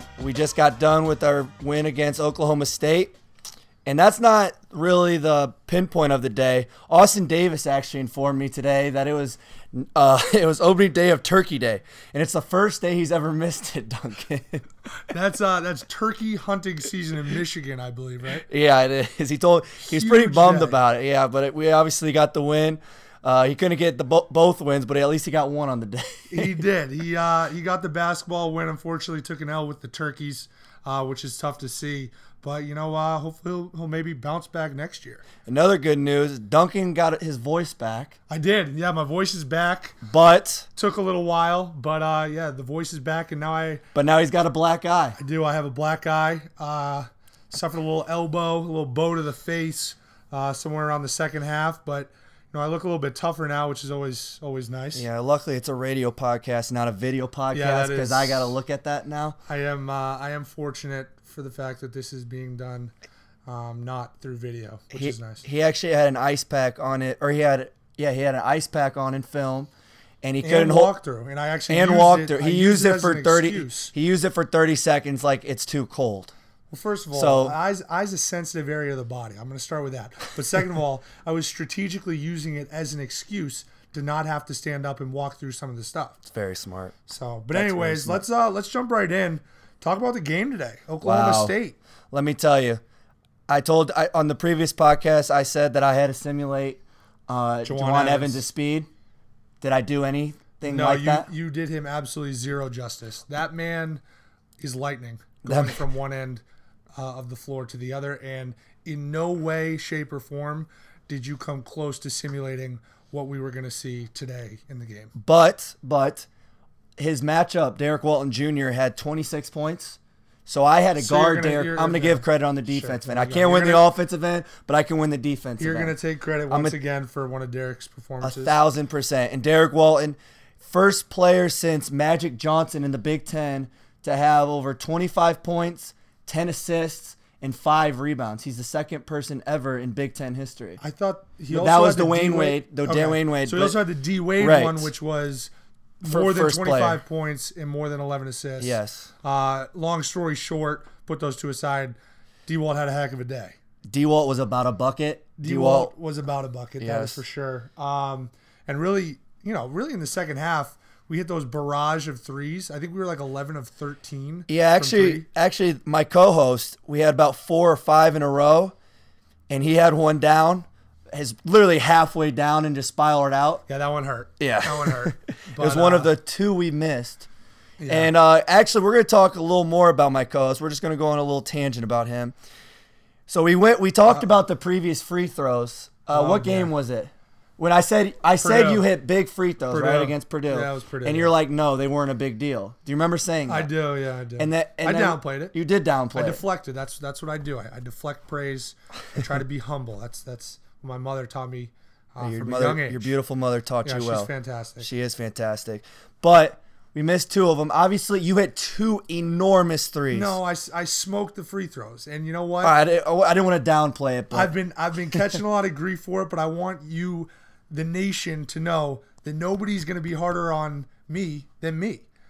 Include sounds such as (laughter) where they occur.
We just got done with our win against Oklahoma State, and that's not really the pinpoint of the day. Austin Davis actually informed me today that it was uh, (laughs) it was opening day of Turkey Day, and it's the first day he's ever (laughs) missed it, Duncan. That's uh that's turkey hunting season in Michigan, I believe, right? Yeah, it is. He told he was pretty Huge bummed day. about it. Yeah, but it, we obviously got the win. Uh, he couldn't get the bo- both wins, but at least he got one on the day. (laughs) He did. He uh he got the basketball win. Unfortunately, took an L with the turkeys, uh, which is tough to see. But you know, uh, hopefully he'll, he'll maybe bounce back next year. Another good news: Duncan got his voice back, I did. Yeah, my voice is back. but Took a little while, but uh, yeah, the voice is back, and now I but now he's got a black eye. I do. I have a black eye. Uh, suffered a little elbow, a little bow to the face, uh, somewhere around the second half. But you know, I look a little bit tougher now, which is always always nice. Yeah, luckily it's a radio podcast, not a video podcast, that because is- I got to look at that now. I am uh, I am fortunate for the fact that this is being done, um, not through video, which he, is nice. he actually had an ice pack on it, or he had yeah, he had an ice pack on in film, and he couldn't And hold. walk through, and I actually and used walked it- through. I He used it as for an thirty. excuse. He used it for thirty seconds, like it's too cold. Well, first of all, So- eyes eyes a sensitive area of the body. I'm going to start with that. But second of all, I was strategically using it as an excuse to not have to stand up and walk through some of the stuff. It's very smart. So, but really anyways, smart. let's uh let's jump right in. Talk about the game today, Oklahoma Wow. State. Let me tell you, I told I, on the previous podcast I said that I had to simulate uh, Jawan, Evans. Evans' speed. Did I do anything No, like you that? you did him absolutely zero justice. That man is lightning That going man- from one end uh, of the floor to the other, and in no way, shape, or form did you come close to simulating what we were going to see today in the game. But but his matchup, Derek Walton Jr. had 26 points. So I had to So you're guard gonna- Derek. you're- I'm gonna yeah. give credit on the defense, there man. I you go. can't You're win the gonna- offensive end, but I can win the defense. You're going to take credit I'm once a- again for one of Derek's A performances. thousand percent. And Derek Walton, first player since Magic Johnson in the Big Ten to have over 25 points, 10 assists, and five rebounds. He's the second person ever in Big Ten history. I thought he But also that was had the Dwayne D Wade- the Dwayne Wade, So he but- also had the D Wade Right. one, which was For more than first player. 25 points and more than 11 assists. Yes. Uh, long story short, put those two aside. D Walt had a heck of a day. D Walt was about a bucket. D D Walt, Walt was about a bucket, that Yes. is for sure. Um, and really, you know, really in the second half, we hit those barrage of threes. I think we were like 11 of 13. Yeah, from actually, three. actually, my co-host, we had about four or five in a row, and he had one down. Is literally halfway down and just spiraled out. Yeah, that one hurt. Yeah. That one hurt. (laughs) it was But, one uh, of the two we missed. And uh, actually, we're going to talk a little more about my co-host. We're just going to go on a little tangent about him. So we went. We Uh, talked about the previous free throws. Uh, what game was it? When I said I said Oh, Purdue. you hit big free throws right Purdue. against Purdue, Yeah, it was Purdue. and you're like, no, they weren't a big deal. Do you remember saying that? I do, yeah, I do. And that and I then- downplayed it. You did downplay. I it. deflected. That's that's what I do. I, I deflect praise. I try to be humble. That's that's what my mother taught me uh, your from mother, a young age. your beautiful mother taught Yeah, you she's well. fantastic. She is fantastic, but we missed two of them. Obviously, you hit two enormous threes. no, I, s- I smoked the free throws, and you know what? I didn't, I didn't want to downplay it, but I've been I've been catching a lot of grief for it, but I want you, the nation, to know that nobody's going to be harder on me than me.